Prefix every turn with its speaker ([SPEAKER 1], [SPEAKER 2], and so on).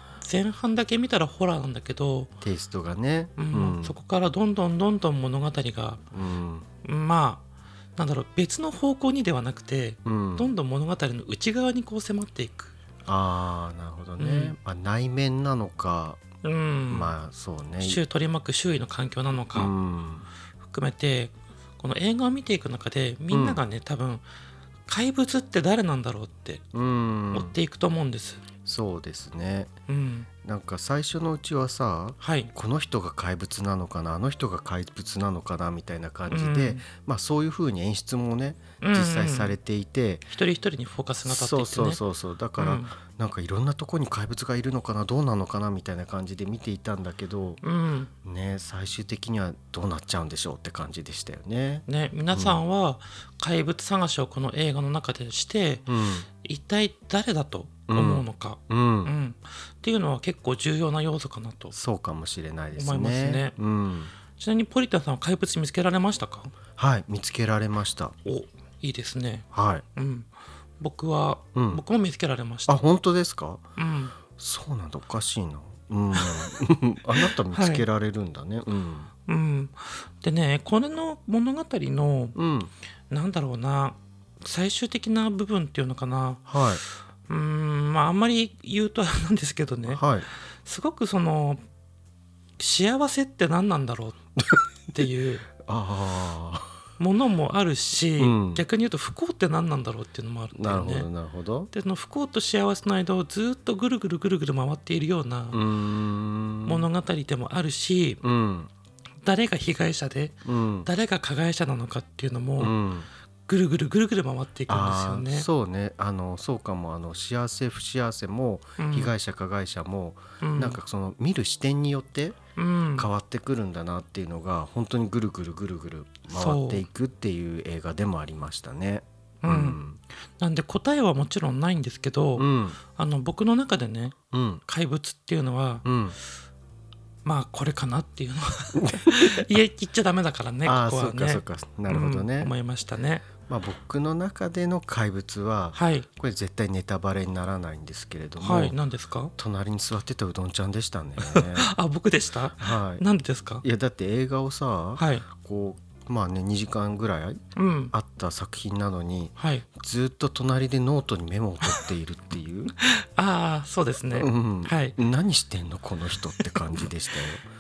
[SPEAKER 1] 前半だけ見たらホラーなんだけど、
[SPEAKER 2] うテイストがね
[SPEAKER 1] う
[SPEAKER 2] うんん
[SPEAKER 1] そこからどんどんどんどん物語が
[SPEAKER 2] うん
[SPEAKER 1] まあなんだろう別の方向にではなくて
[SPEAKER 2] うん
[SPEAKER 1] どんどん物語の内側にこう迫っていく、
[SPEAKER 2] ああなるほどね、
[SPEAKER 1] うん
[SPEAKER 2] まあ、内面なのか、
[SPEAKER 1] うん
[SPEAKER 2] まあそうね
[SPEAKER 1] 周取り巻く周囲の環境なの
[SPEAKER 2] う
[SPEAKER 1] か
[SPEAKER 2] ん
[SPEAKER 1] 含めて、この映画を見ていく中でみんながね、多分怪物って誰なんだろうって
[SPEAKER 2] うん
[SPEAKER 1] 追っていくと思うんです。
[SPEAKER 2] そうですね
[SPEAKER 1] うん、
[SPEAKER 2] なんか最初のうちはさ
[SPEAKER 1] はい、
[SPEAKER 2] この人が怪物なのかなあの人が怪物なのかなみたいな感じで、
[SPEAKER 1] うん
[SPEAKER 2] まあそういう風に演出もね
[SPEAKER 1] うん
[SPEAKER 2] 実際されていて、
[SPEAKER 1] 一人一人にフォーカスが立ってい
[SPEAKER 2] そう
[SPEAKER 1] って
[SPEAKER 2] そ
[SPEAKER 1] ね
[SPEAKER 2] うそうそうだから、
[SPEAKER 1] うん
[SPEAKER 2] なんかいろんなとこに怪物がいるのかなどうなのかなみたいな感じで見ていたんだけど、
[SPEAKER 1] うん
[SPEAKER 2] ね最終的にはどうなっちゃうんでしょうって感じでしたよね。
[SPEAKER 1] ね、皆さんは怪物探しをこの映画の中でして
[SPEAKER 2] うん
[SPEAKER 1] 一体誰だと思うのか、
[SPEAKER 2] うん
[SPEAKER 1] うん、っていうのは結構重要な要素かなと
[SPEAKER 2] そうかもしれないですね。
[SPEAKER 1] 思いますね
[SPEAKER 2] うん、
[SPEAKER 1] ちなみにポリタンさんは怪物見つけられましたか
[SPEAKER 2] はい、見つけられました。
[SPEAKER 1] おいいですね
[SPEAKER 2] はい。
[SPEAKER 1] うん僕は、
[SPEAKER 2] うん
[SPEAKER 1] 僕も見つけられまし
[SPEAKER 2] あ、
[SPEAKER 1] た
[SPEAKER 2] 本当ですか。
[SPEAKER 1] うん
[SPEAKER 2] そうなんだ、おかしいな。 うん、あなた見つけられるんだね。うん、
[SPEAKER 1] うんでねこれの物語の
[SPEAKER 2] うん、
[SPEAKER 1] なんだろうな最終的な部分っていうのかな
[SPEAKER 2] は
[SPEAKER 1] うんまああんまり言うとあれなんですけど
[SPEAKER 2] い、
[SPEAKER 1] ね
[SPEAKER 2] はい。
[SPEAKER 1] すごくその幸せって何なんだろうっていう
[SPEAKER 2] あ
[SPEAKER 1] ものもあるし、
[SPEAKER 2] うん
[SPEAKER 1] 逆に言うと不幸って何なんだろうっていうのもあるん
[SPEAKER 2] あ、
[SPEAKER 1] だ
[SPEAKER 2] な
[SPEAKER 1] よ
[SPEAKER 2] るほ
[SPEAKER 1] ね
[SPEAKER 2] ど、。なるほど。
[SPEAKER 1] でその不幸と幸せの間をずっとぐるぐるぐるぐる回っているような
[SPEAKER 2] うーん、
[SPEAKER 1] 物語でもあるし、
[SPEAKER 2] うん、
[SPEAKER 1] 誰が被害者で
[SPEAKER 2] うん、
[SPEAKER 1] 誰が加害者なのかっていうの
[SPEAKER 2] う
[SPEAKER 1] も
[SPEAKER 2] ん。
[SPEAKER 1] ぐるぐるぐるぐる回っていくんで
[SPEAKER 2] あ
[SPEAKER 1] すよ
[SPEAKER 2] あ
[SPEAKER 1] ね
[SPEAKER 2] ー、。そうね、あの、そうかも、あの、幸せ不幸せも、
[SPEAKER 1] うん
[SPEAKER 2] 被害者加害者も、
[SPEAKER 1] うん
[SPEAKER 2] なんか、その、見る視点によって。
[SPEAKER 1] うん
[SPEAKER 2] 変わってくるんだなっていうのが本当にぐるぐるぐるぐる回っていくっていう映画でもありましたね。
[SPEAKER 1] そうなんで答えはもちろんないんですけど、
[SPEAKER 2] うんうん
[SPEAKER 1] あの僕の中でね
[SPEAKER 2] うん
[SPEAKER 1] 怪物っていうのは
[SPEAKER 2] うん
[SPEAKER 1] まあこれかなっていう のは言え言っちゃダメだからね
[SPEAKER 2] ああ
[SPEAKER 1] ここ
[SPEAKER 2] そ
[SPEAKER 1] は
[SPEAKER 2] うか
[SPEAKER 1] ね
[SPEAKER 2] そうかなるほどね、
[SPEAKER 1] うん思いましたね
[SPEAKER 2] まあ、僕の中での怪物は、
[SPEAKER 1] はい
[SPEAKER 2] これ絶対ネタバレにならないんですけれども、
[SPEAKER 1] はい何ですか
[SPEAKER 2] 隣に座ってたうどんちゃんで したね
[SPEAKER 1] あ僕でした
[SPEAKER 2] はい
[SPEAKER 1] 何でですか
[SPEAKER 2] いやだって映画をさ、
[SPEAKER 1] はい
[SPEAKER 2] こうまあね2時間ぐらい
[SPEAKER 1] うん
[SPEAKER 2] あった作品なのに
[SPEAKER 1] はい
[SPEAKER 2] ずっと隣でノートにメモを取っているっていう、
[SPEAKER 1] ああそうですね
[SPEAKER 2] うん
[SPEAKER 1] はい
[SPEAKER 2] 何してんのこの人って感じでしたよ。